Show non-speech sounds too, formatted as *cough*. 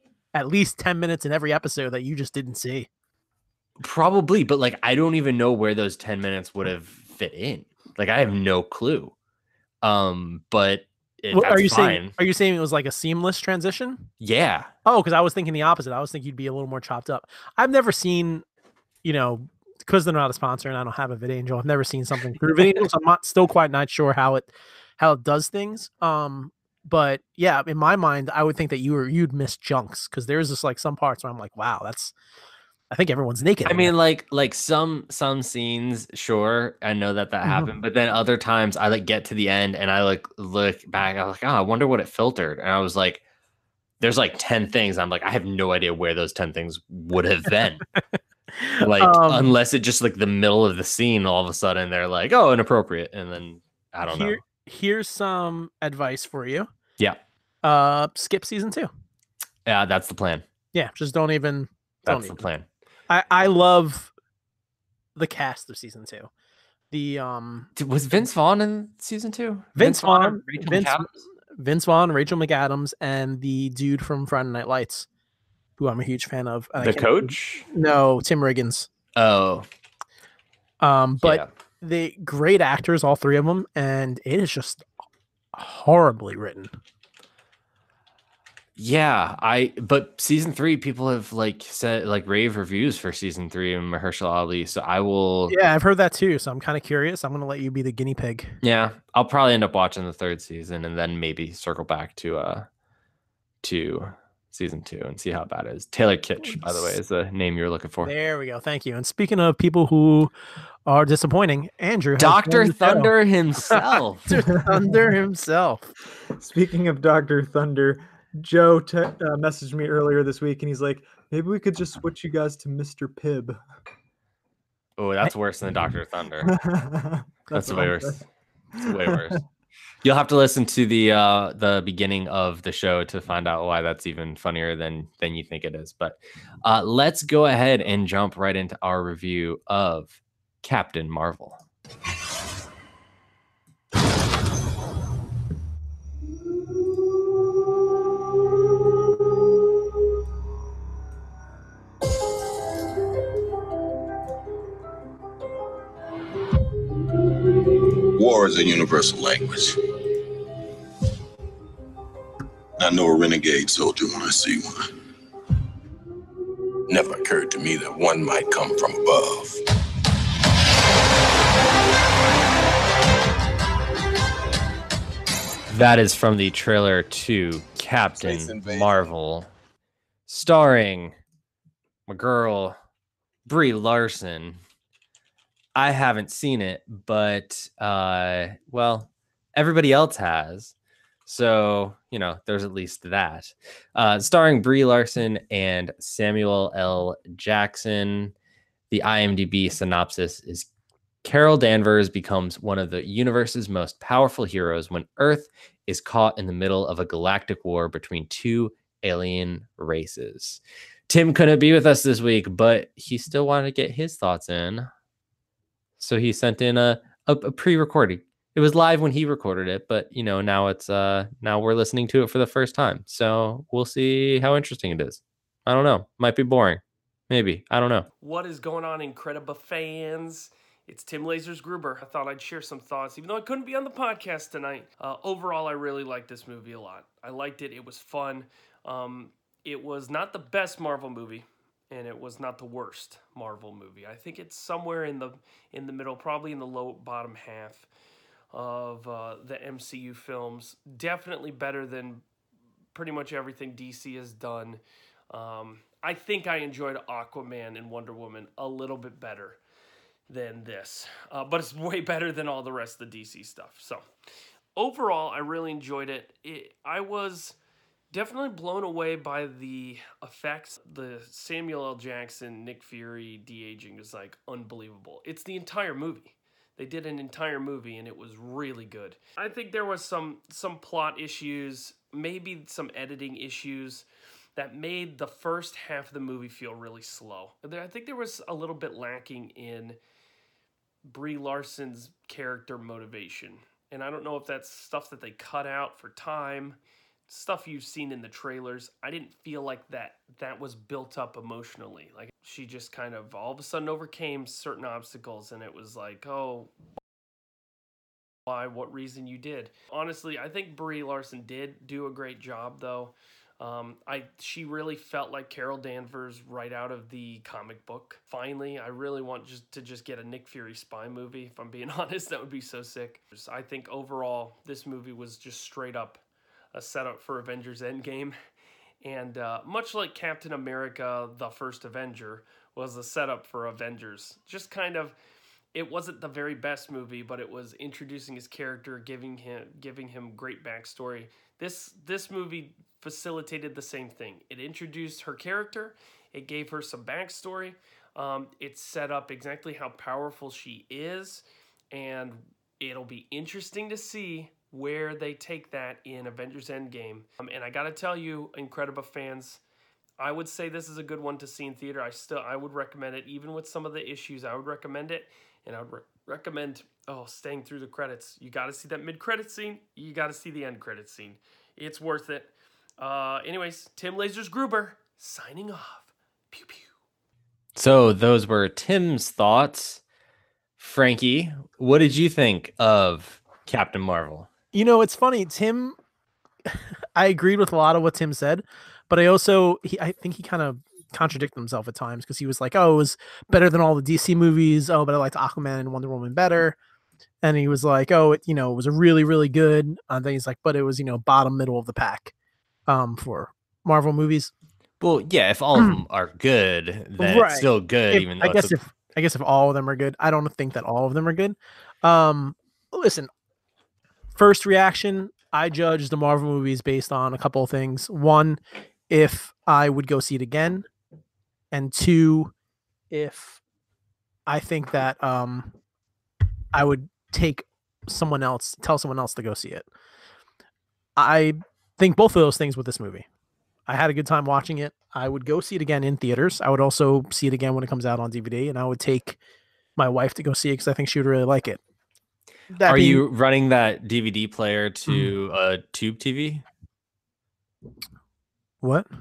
at least 10 minutes in every episode that you just didn't see. Probably, but like I don't even know where those 10 minutes would have fit in. Like I have no clue. Um, but it, What- are you fine. saying, are you saying it was like a seamless transition? Yeah. Oh, because I was thinking the opposite. I was thinking you'd be a little more chopped up. I've never seen, you know, because they're not a sponsor and I don't have a VidAngel. I've never seen something through VidAngel, so I'm not still quite not sure how it how it does things. Um, but yeah, in my mind, I would think that you were you'd miss chunks because there's just like some parts where I'm like, wow, that's. I think everyone's naked. I mean, like like some some scenes, sure, I know that that Mhm. happened, but then other times I like get to the end and I like look back, I was like, oh, I wonder what it filtered, and I was like, there's like ten things. I'm like, I have no idea where those ten things would have been. *laughs* like Um, unless it just like the middle of the scene, all of a sudden they're like, oh, inappropriate, and then I don't know. Here's some advice for you. Yeah. Uh, skip season two. Yeah, that's the plan. Yeah, just don't even. Don't That's the even. plan. I I love the cast of season two. The um Was Vince Vaughn in season two? Vince and Vaughn, Rachel Vince- McAdams? Vince Vaughn, Rachel McAdams, and the dude from Friday Night Lights, who I'm a huge fan of. I the can't- coach. No, Tim Riggins. Oh, Um, but yeah. they great actors, all three of them, and it is just horribly written. Yeah, I but season three people have like said like rave reviews for season three and Mahershala Ali. So I will yeah. Yeah, I've heard that too, so I'm kind of curious. I'm gonna let you be the guinea pig. Yeah, I'll probably end up watching the third season and then maybe circle back to uh to season two and see how bad it is. Taylor Kitsch, by the way, is the name you're looking for. There we go. Thank you. And speaking of people who are disappointing, Andrew, Doctor joined the show. Thunder *laughs* himself. Dr. Thunder himself. Speaking of Doctor Thunder, Joe te- uh, messaged me earlier this week, and he's like, "Maybe we could just switch you guys to Mister Pibb." oh, that's worse than *laughs* Doctor Thunder. *laughs* That's, what way worse. It's way worse. *laughs* You'll have to listen to the uh the beginning of the show to find out why that's even funnier than than you think it is. But uh let's go ahead and jump right into our review of Captain Marvel. War is a universal language. I know a renegade soldier when I see one. Never occurred to me that one might come from above. That is from the trailer to Captain Marvel, starring my girl Brie Larson. I haven't seen it, but uh, well, everybody else has. So you know, there's at least that. Uh, starring Brie Larson and Samuel L. Jackson. The IMDb synopsis is Carol Danvers becomes one of the universe's most powerful heroes when Earth is caught in the middle of a galactic war between two alien races. Tim couldn't be with us this week, but he still wanted to get his thoughts in. So he sent in a, a, a pre-recording. It was live when he recorded it, but you know, now it's uh now we're listening to it for the first time. So we'll see how interesting it is. I don't know. Might be boring. Maybe. I don't know. What is going on, Incredible fans? It's Tim Lasers Gruber. I thought I'd share some thoughts, even though I couldn't be on the podcast tonight. Uh, overall, I really liked this movie a lot. I liked it. It was fun. Um, it was not the best Marvel movie, and it was not the worst Marvel movie. I think it's somewhere in the in the middle, probably in the low bottom half of uh, the MCU films. Definitely better than pretty much everything DC has done. Um, I think I enjoyed Aquaman and Wonder Woman a little bit better than this, uh, but it's way *laughs* better than all the rest of the DC stuff. So, overall, I really enjoyed it. it I was definitely blown away by the effects. The Samuel L. Jackson, Nick Fury de aging is like unbelievable. It's the entire movie. They did an entire movie and it was really good. I think there was some some plot issues, maybe some editing issues that made the first half of the movie feel really slow. I think there was a little bit lacking in Brie Larson's character motivation. And I don't know if that's stuff that they cut out for time, stuff you've seen in the trailers. I didn't feel like that that was built up emotionally. Like she just kind of all of a sudden overcame certain obstacles and it was like, "Oh, why what reason you did." Honestly, I think Brie Larson did do a great job though. Um, I she really felt like Carol Danvers right out of the comic book. Finally, I really want just to just get a Nick Fury spy movie. If I'm being *laughs* honest, that would be so sick. I think overall, this movie was just straight up a setup for Avengers Endgame, and uh, much like Captain America: The First Avenger was a setup for Avengers. Just kind of it wasn't the very best movie, but it was introducing his character, giving him giving him great backstory. This this movie facilitated the same thing. It introduced her character, it gave her some backstory, um, it set up exactly how powerful she is, and it'll be interesting to see where they take that in Avengers Endgame. Um, and I gotta tell you, Incredible fans, I would say this is a good one to see in theater. I still I would recommend it, even with some of the issues. I would recommend it, and I would re- recommend oh staying through the credits. You got to see that mid credit scene. You got to see the end credit scene. It's worth it. Uh, anyways, Tim Lasers Gruber signing off. Pew pew. So those were Tim's thoughts. Frankie, what did you think of Captain Marvel? You know, it's funny. Tim, *laughs* I agreed with a lot of what Tim said, but I also, he, I think he kind of contradicted himself at times because he was like, "Oh, it was better than all the DC movies." Oh, but I liked Aquaman and Wonder Woman better. And he was like, "Oh, it, you know, it was a really, really good." And then he's like, "But it was, you know, bottom middle of the pack." um, for Marvel movies. Well, yeah, if all of them are good, then Right. it's still good. If- even though I guess a- if I guess if all of them are good, I don't think that all of them are good. Um, listen, first reaction, I judge the Marvel movies based on a couple of things. One, if I would go see it again, and two, if I think that um, I would take someone else, tell someone else to go see it. I think both of those things with this movie. I had a good time watching it. I would go see it again in theaters. I would also see it again when it comes out on DVD, and I would take my wife to go see it because I think she would really like it. That are being- you running that DVD player Mm. to a tube TV? what?